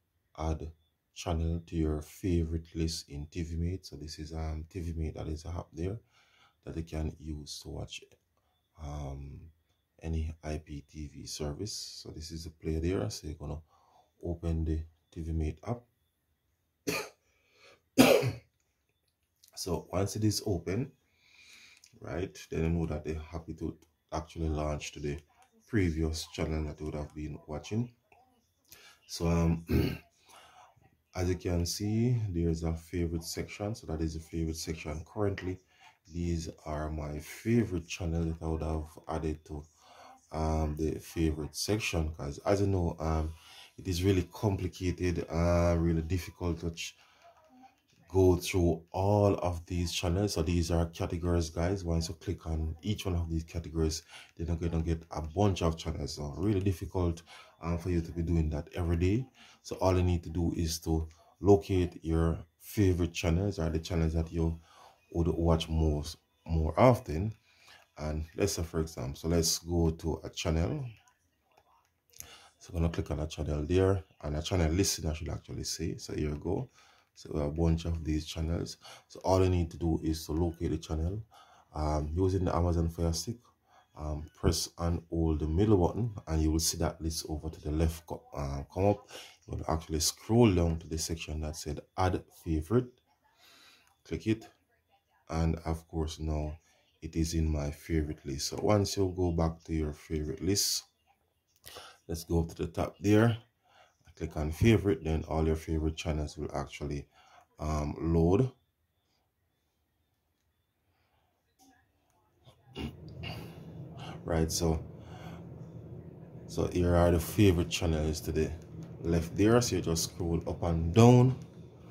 add channel to your favorite list in TiviMate so this is um TiviMate that is a app there that you can use to watch um any iptv service. So this is the player there. So you're gonna open the TiviMate app. So once it is open right? Then you know that they're happy to actually launch to the previous channel that they would have been watching. So um as you can see there's a favorite section. So that is the favorite section currently. These are my favorite channel that i would have added to um the favorite section. Because as you know um it is really complicated uh really difficult to go through all of these channels. So these are categories guys. Once you click on each one of these categories? Then you're going to get a bunch of channels. So really difficult um, for you to be doing that every day. So all you need to do is to locate your favorite channels or the channels that you would watch most more often. And let's say for example so let's go to a channel. So i'm to click on a channel there and a channel listing i should actually say so here we go so a bunch of these channels. So all you need to do is to locate the channel um, using the amazon fire stick um, press and hold the middle button and you will see that list over to the left co uh, come up. You will actually scroll down to the section that said add favorite. Click it. And of course now it is in my favorite list. So once you go back to your favorite list let's go up to the top there click on favorite then all your favorite channels will actually um, load. Right so so here are the favorite channels to the left there. So you just scroll up and down